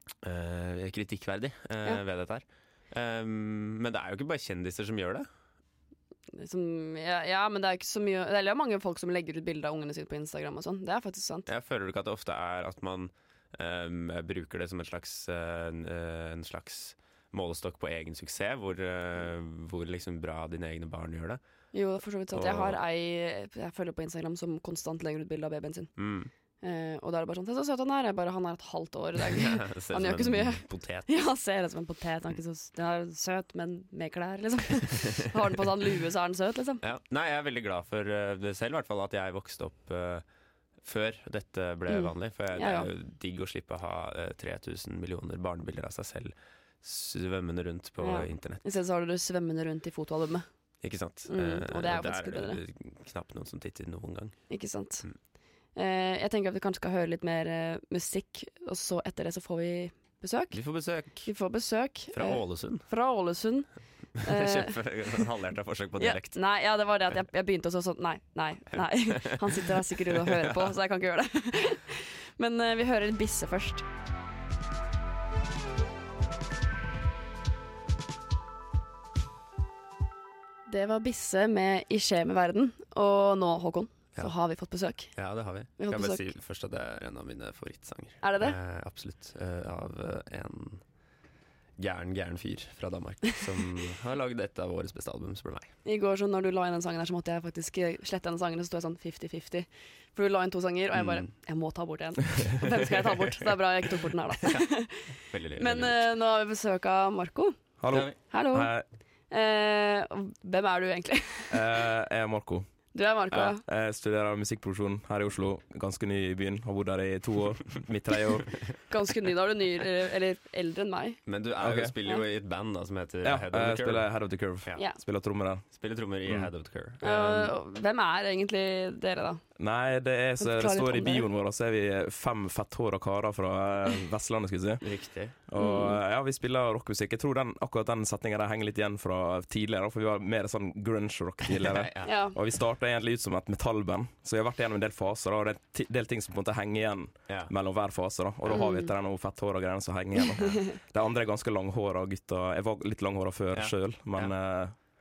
eh, kritikkverdig eh, Ja. ved dette her. Ehm, men det er jo ikke bare kjendiser som gjør det. Som, ja, ja, men det er ikke så mye Det er jo mange folk som legger ut bilder av ungene sine på Instagram og sånn. Det er faktisk sant. Jeg føler du ikke at det ofte er at man ehm, bruker det som en slags, eh, en, eh, en slags målestokk på egen suksess, hvor, eh, hvor liksom bra dine egne barn gjør det. Jo, for så vidt sant. Jeg har ei jeg følger på Instagram som konstant legger ut bilde av babyen sin. Mm. Eh, og da er det bare sånn Se så søt han er. Jeg bare, han er et halvt år. Det er ikke Ser ut som gjør ikke en så mye. Potet. Ja, han ser ut som en potet. Han er, ikke så, han er søt, men med klær, liksom. Har han på sånn lue, så er han søt, liksom. Ja. Nei, jeg er veldig glad for eh, det selv, i hvert fall at jeg vokste opp eh, før dette ble Mm. vanlig. For jeg, det Ja, ja. er jo digg å slippe å ha eh, 3000 millioner barnebilder av seg selv svømmende rundt på Ja. internett. I stedet så har du det svømmende rundt i fotoalbumet. Ikke sant? Mm, og det er jo Eh, faktisk der det knapt noen som titter noen gang. Ikke sant. Mm. Eh, jeg tenker at vi kanskje skal høre litt mer eh, musikk, og så etter det så får vi besøk. Vi får besøk Vi får besøk fra eh, Ålesund. fra Ålesund. Eh, Kjempe- Halvhjerta forsøk på ja, dialekt. nei, ja, det var det at jeg, jeg begynte også sånn Nei, nei, nei. Han sitter her sikkert ute og hører på, så jeg kan ikke gjøre det. Men eh, vi hører litt Bisse først. Det var Bisse med I skje med verden. Og nå, Håkon, Ja. så har vi fått besøk. Ja, det har vi. Vi har Kan jeg bare si besøk. først at det er en av mine favorittsanger. Er det det? Eh, absolutt. Eh, av eh, en gæren, gæren fyr fra Danmark som har lagd et av årets beste album, spør du meg. I går så når du la inn den sangen her, så måtte jeg faktisk eh, slette den sangen. Og så sto jeg sånn 50-50. For du la inn to sanger, og jeg bare Mm. Jeg må ta bort en. Og Hvem skal jeg ta bort? Så det er bra jeg ikke tok bort den her, da. Veldig, veldig Men lurt. eh, nå har vi besøk av Marco. Hallo. Ja, Hallo. Hei, Eh, og hvem er du egentlig? eh, jeg er Marco. Du er Marco, ja. Jeg, jeg studerer musikkproduksjon her i Oslo. Ganske ny i byen. Har bodd her i to år. Mitt tredje år. Ganske ny. Da er du ny, eller eller eldre enn meg. Men du er, Ok. jo spiller jo i et band da, som heter Ja, Head of the jeg Curve. spiller Head of the Curve. Ja. Ja. Spiller trommer der. Spiller trommer i Mm. Head of the Curve. Um, Eh, og hvem er egentlig dere, da? Nei, det er så Forklar det litt om står i det. bioen vår, så er vi eh, fem fetthåra karer fra eh, Vestlandet, skulle jeg si. Riktig. Og Mm. eh, ja, vi spiller rockmusikk. Jeg tror den, akkurat den setninga der henger litt igjen fra tidligere, for vi var mer sånn grunge-rock tidligere. Ja. Ja. Og vi starta egentlig ut som et metallband, så vi har vært gjennom en del faser, da, og det er en ti- del ting som på en måte henger igjen Ja. mellom hver fase. da Og da Mm. har vi etter noe fetthår og greiene som henger igjennom. De andre er ganske langhåra gutter. Jeg var litt langhåra før Ja. selv sjøl, men eh,